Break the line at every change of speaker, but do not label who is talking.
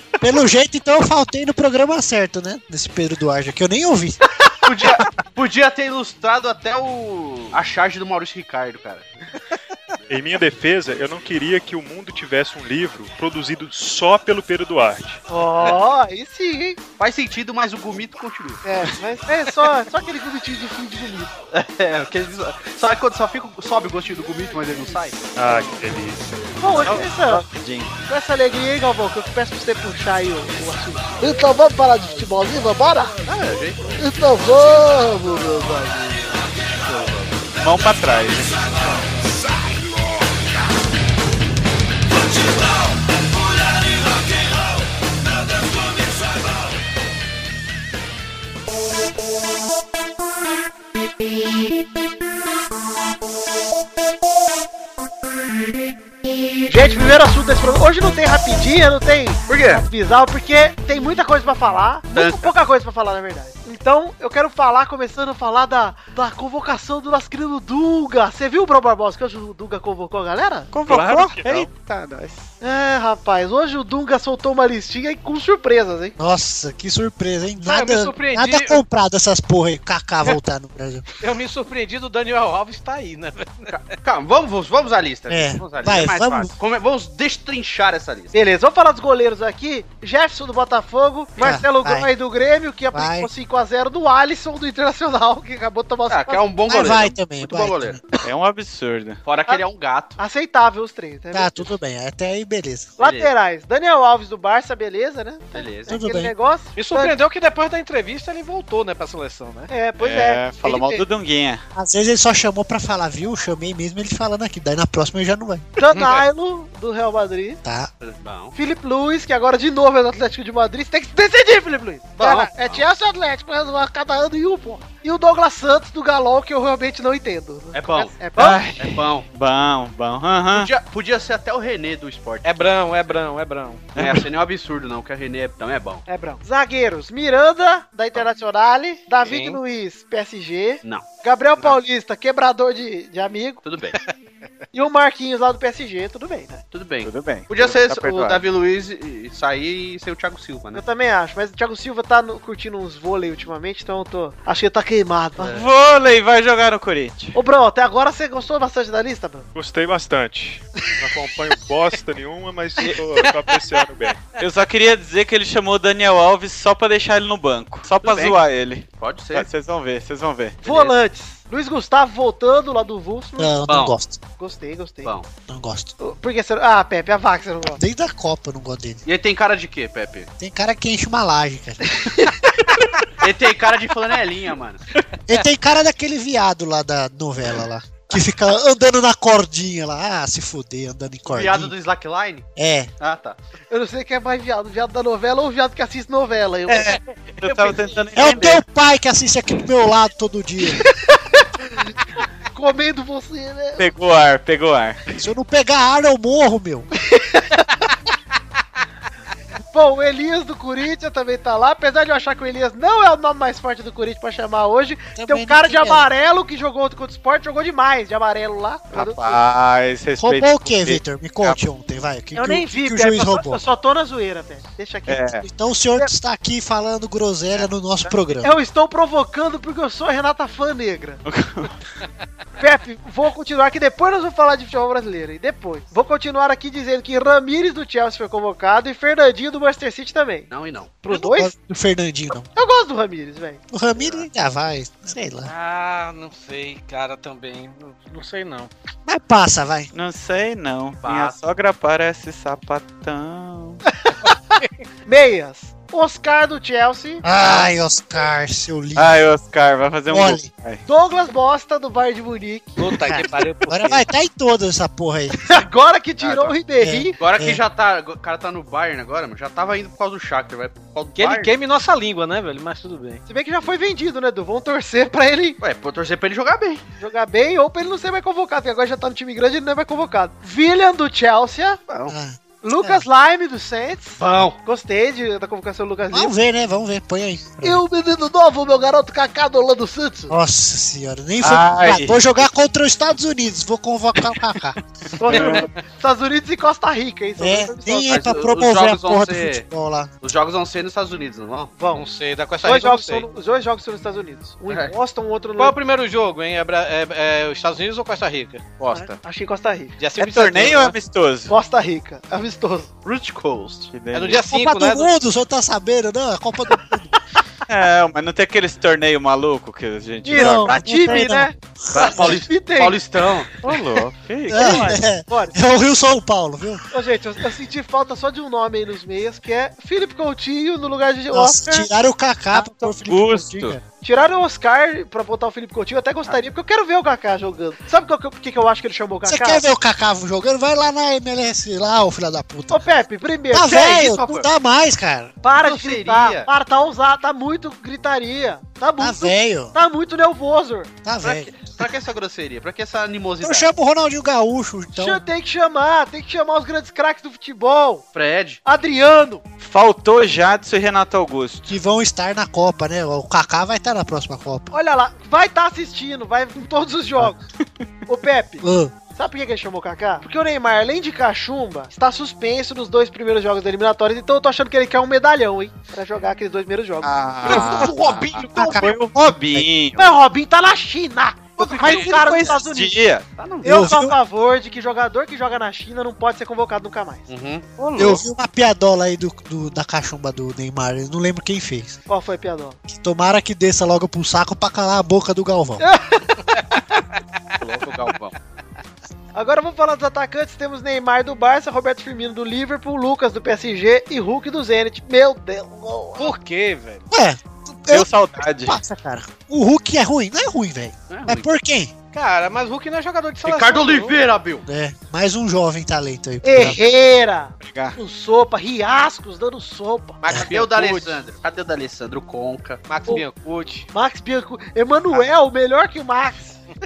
Pelo jeito, então eu faltei no programa certo, né? Desse Pedro Duarte, que eu nem ouvi.
Podia, podia ter ilustrado até o a charge do Maurício Ricardo, cara.
Em minha defesa, eu não queria que o mundo tivesse um livro produzido só pelo Pedro Duarte.
Ó, aí sim, hein?
Faz sentido, mas o gumito continua.
É, mas é só, só aquele gomitinho de fim de gomito.
É, porque eles- sabe quando só fica, sobe o gostinho do gumito, mas ele não sai?
Ah, que delícia.
Bom, hoje é essa,
Tadinho.
com essa alegria, hein, Galvão, que eu peço pra você puxar aí o, o assunto.
Então vamos falar de futebolzinho, vambora?
Ah, é, gente.
Então vamos, meus amigos.
Mão pra trás.
Gente, primeiro assunto desse programa. Hoje não tem rapidinha, não tem
Por quê? É.
bizarro, porque tem muita coisa pra falar. Muito, pouca coisa pra falar, na verdade. Então, eu quero falar, começando a falar da, da convocação do nosso querido Duga. Você viu o Bro Barbosa que hoje o Duga convocou a galera?
Claro que não.
Eita, nós.
É, rapaz, hoje o Dunga soltou uma listinha e com surpresas, hein?
Nossa, que surpresa, hein?
Ah, eu me
Nada,
surpreendi.
nada comprado essas porra aí. Kaká voltar no Brasil.
Eu me surpreendi do Daniel Alves tá aí, né?
Calma, vamos, vamos, vamos à lista.
É,
vamos à lista.
vai,
é mais
vamos.
fácil. Come- vamos vamos destrinchar essa lista.
Beleza, vamos falar dos goleiros aqui. Jefferson do Botafogo,
Ah,
Marcelo
vai.
Gomes do Grêmio, que
Vai.
aplicou 5x0 no Alisson do Internacional, que acabou de tomar
Ah,
5
que é um bom
Mas
goleiro.
vai também,
Muito
vai
bom goleiro.
É um absurdo.
Fora que ele é um gato.
Aceitável os três, né?
Tá, tudo bem. Até aí, beleza.
Laterais, Daniel Alves do Barça, beleza, né?
Beleza.
Tudo
Aquele
bem.
negócio.
Me surpreendeu que depois da entrevista ele voltou, né, pra seleção, né?
É, pois é.
Fala
Ele-
mal do Dunguinha.
Às vezes ele só chamou pra falar, viu? Chamei mesmo ele falando aqui. Daí na próxima ele já não vai.
Danilo do Real Madrid.
Tá.
É Bom.
Felipe Luiz, que agora de novo é do Atlético de Madrid. Você tem que se decidir, Felipe Luiz. Cara, é Chelsea ou Atlético, mas uma- cada ano e um, porra. E o Douglas Santos do Galol, que eu realmente não entendo.
É bom.
É, é bom?
É bom.
Bom, bom. Aham.
Podia, podia ser até o René do esporte.
É brão, é brão, é brão.
Não ia ser nem um absurdo, não, que o René também é bom.
É branco. Zagueiros, Miranda, da Internacional, David
Sim.
Luiz, PSG,
Não,
Gabriel Paulista, quebrador de, de amigo,
tudo bem.
e o Marquinhos lá do PSG, tudo bem, né?
Tudo bem.
Tudo bem.
Podia ser
Tá
o
perdoado.
Davi Luiz e- e sair e ser o Thiago Silva, né?
Eu também acho, mas o Thiago Silva tá no- curtindo uns vôlei ultimamente, então eu tô. Acho que ele tá queimado.
É.
tá?
Vôlei vai jogar no Corinthians.
Ô, Bruno, até agora você gostou bastante da lista, Bruno?
Gostei bastante. Não acompanho bosta nenhuma, mas tô, tô apreciando bem.
Eu só queria dizer que ele chamou o Daniel Alves só pra deixar ele no banco. Só pra
bem.
zoar ele.
Pode
Tá,
ser.
Vocês vão ver, vocês vão ver.
Volantes. Luiz Gustavo voltando lá do Wolfsburg.
Não,
Bom.
não gosto.
Gostei, gostei.
Bom.
Não gosto.
Por que você não... Ah, Pepe, a vaca você não gosta.
Desde a Copa eu não gosto dele.
E ele tem cara de quê, Pepe?
Tem cara que enche uma laje, cara.
Ele tem cara de flanelinha, mano.
Ele tem cara daquele viado lá da novela lá. Que fica andando na cordinha lá. Ah, se fuder, andando em cordinha.
Piada do Slackline?
É,
Ah, tá.
Eu não sei quem é mais viado, viado da novela ou viado que assiste novela. Eu...
Eu tava tentando
é o
entender.
teu pai que assiste aqui do meu lado todo dia.
Comendo você, né?
Pegou ar, pegou ar.
Se eu não pegar ar, eu morro, meu.
Bom, o Elias do Corinthians também tá lá, apesar de eu achar que o Elias não é o nome mais forte do Corinthians pra chamar hoje. tem um
não
cara de
quero.
amarelo que jogou contra o esporte, jogou demais de amarelo lá.
Rapaz, respeito.
Roubou o quê, Vitor? Me conte ontem, vai. O que,
eu
que
nem
o,
vi,
que o
Pepe,
juiz
eu só-
roubou.
Eu só tô na zoeira, velho. Deixa aqui.
É,
Então o senhor está aqui falando
É.
groselha no nosso programa.
Eu estou provocando porque eu sou a Renata Fã Negra. Pepe, vou continuar que depois nós vamos falar de futebol brasileiro. E depois. Vou continuar aqui dizendo que Ramires do Chelsea foi convocado e Fernandinho do Manchester City também.
Não e não.
Pro
Eu não
dois?
gosto do Fernandinho, não.
Eu gosto do Ramires, velho.
O Ramiro já vai, sei lá.
Ah, não sei, cara, também. Não, não sei não.
Mas passa, vai.
Não sei não. Minha
Passa.
sogra parece sapatão.
Meias. Oscar do Chelsea.
Ai, Oscar, seu lindo.
Ai, Oscar, vai fazer um
Olha.
gol. Vai.
Douglas Bosta do Bayern de Munique.
Puta que pariu. por
Agora
quê?
vai tá em todas essa porra aí.
Agora que tirou o Ribeirinho.
Agora que
É.
já tá. O cara tá no Bayern agora, mano. Já tava indo por causa do Shakhtar, vai por causa do
Que ele
Bayern.
queime nossa língua, né, velho? Mas tudo bem.
Se bem que já foi vendido, né, Du? Vão torcer pra ele
Ué, vou torcer pra ele jogar bem.
jogar bem ou pra ele não ser mais convocado, porque agora já tá no time grande e ele não é mais convocado. William do Chelsea.
Ah,
Lucas Lime do Saints.
Bom.
Gostei de- da convocação do Lucas Lima.
vamos ver, né? Vamos ver. Põe aí.
E o menino novo, meu garoto Kaká do Orlando Santos.
Nossa senhora, nem foi.
Ai.
Ah, vou jogar contra os Estados Unidos, vou convocar o Kaká.
Estados Unidos e Costa Rica, hein? São
É,
dois
nem
jogos.
é
mas
pra
os
promover a
jogos vão
porra do
ser-
futebol lá.
Os jogos vão ser nos Estados Unidos, não vão?
Não sei, da Costa
Dois
Rica eu não
jogos,
sei.
são, no- os dois jogos são nos Estados Unidos. Um
É.
em Boston, o outro no.
Qual é o primeiro jogo, hein? É, Bra- é- é os Estados Unidos ou Costa Rica? É.
Bosta.
Acho que em Costa Rica.
Dia 5
É torneio
né?
ou é amistoso?
Costa Rica, é amistoso.
Root Coast.
Que
É no
delícia.
dia
Copa
5,
do
né? do-
Mundo, o senhor tá sabendo, não? É Copa do Mundo.
É, mas não tem aqueles torneio maluco que a gente
Tira,
não,
pra
não tem,
time,
não.
né?
Paulista-
E tem.
Paulistão.
Ô, louco. Que- que mais?
É, é.
Bora.
é o Rio São Paulo, viu?
Ô, gente, eu, eu senti falta só de um nome aí nos meias, que é Felipe Coutinho no lugar de
Nossa,
Oscar.
tiraram o Kaká pra pôr o Felipe
Augusto.
Coutinho, cara.
Tiraram o Oscar pra botar o Felipe Coutinho, eu até gostaria, porque eu quero ver o Kaká jogando. Sabe qual que eu- por que, que eu acho que ele chamou o
Você
Kaká?
quer ver o Kaká jogando? Vai lá na MLS lá, ô filho da puta.
Ô, Pepe, primeiro,
Tá
que é
velho,
isso,
não
rapaz?
dá mais, cara. Tá
para de
grosseria.
gritar. Para, tá ousado, tá muito gritaria. Tá
Tá
muito,
velho,
tá muito nervoso.
tá
Pra
velho.
que, pra que essa grosseria? Pra que essa
Eu
animosidade?
chamo o Ronaldinho Gaúcho, então.
Cha- Tem que chamar, tem que chamar os grandes craques do futebol.
Fred.
Adriano,
Faltou Jadson e Renato Augusto.
Que vão estar na Copa, né? O Kaká vai estar na próxima Copa.
olha lá, vai estar assistindo, vai em todos os jogos. Ô, Pepe,
Ah,
Sabe por que que ele chamou o Kaká? Porque o Neymar, além de cachumba, está suspenso nos dois primeiros jogos da eliminatórias, então eu tô achando que ele quer um medalhão, hein? Pra jogar aqueles dois primeiros jogos.
Ah,
o Robinho.
Kaká.
foi o Robinho.
Mas o Robinho é, tá na China! Mas
Cara,
cara
não
dos Estados Unidos.
existia.
Eu
Eu
sou
vi-
a favor de que jogador que joga na China não pode ser convocado nunca mais.
Hum.
Uhum.
Eu vi uma piadola aí do, do- da cachumba do Neymar, eu não lembro quem fez.
Qual foi, Piadola?
Tomara que desça logo pro saco pra calar a boca do Galvão.
Louco, Galvão.
Agora vamos falar dos atacantes. Temos Neymar do Barça, Roberto Firmino do Liverpool, Lucas do PSG e Hulk do Zenit. Meu Deus.
Por quê, velho?
Ué,
Deu saudade.
passa, cara. É. O Hulk é ruim, não é ruim, velho. É por quem?
Cara, mas Hulk não é jogador de seleção.
Ricardo
não.
Oliveira, Bill.
É, mais um jovem talento aí.
Herrera,
Obrigado.
com sopa, Riascos dando sopa.
Mas cadê o da Alessandro? Cadê o da Alessandro Conca?
Max
Ô.
Biancucci.
Max Bianco, Emanuel, melhor que o Max.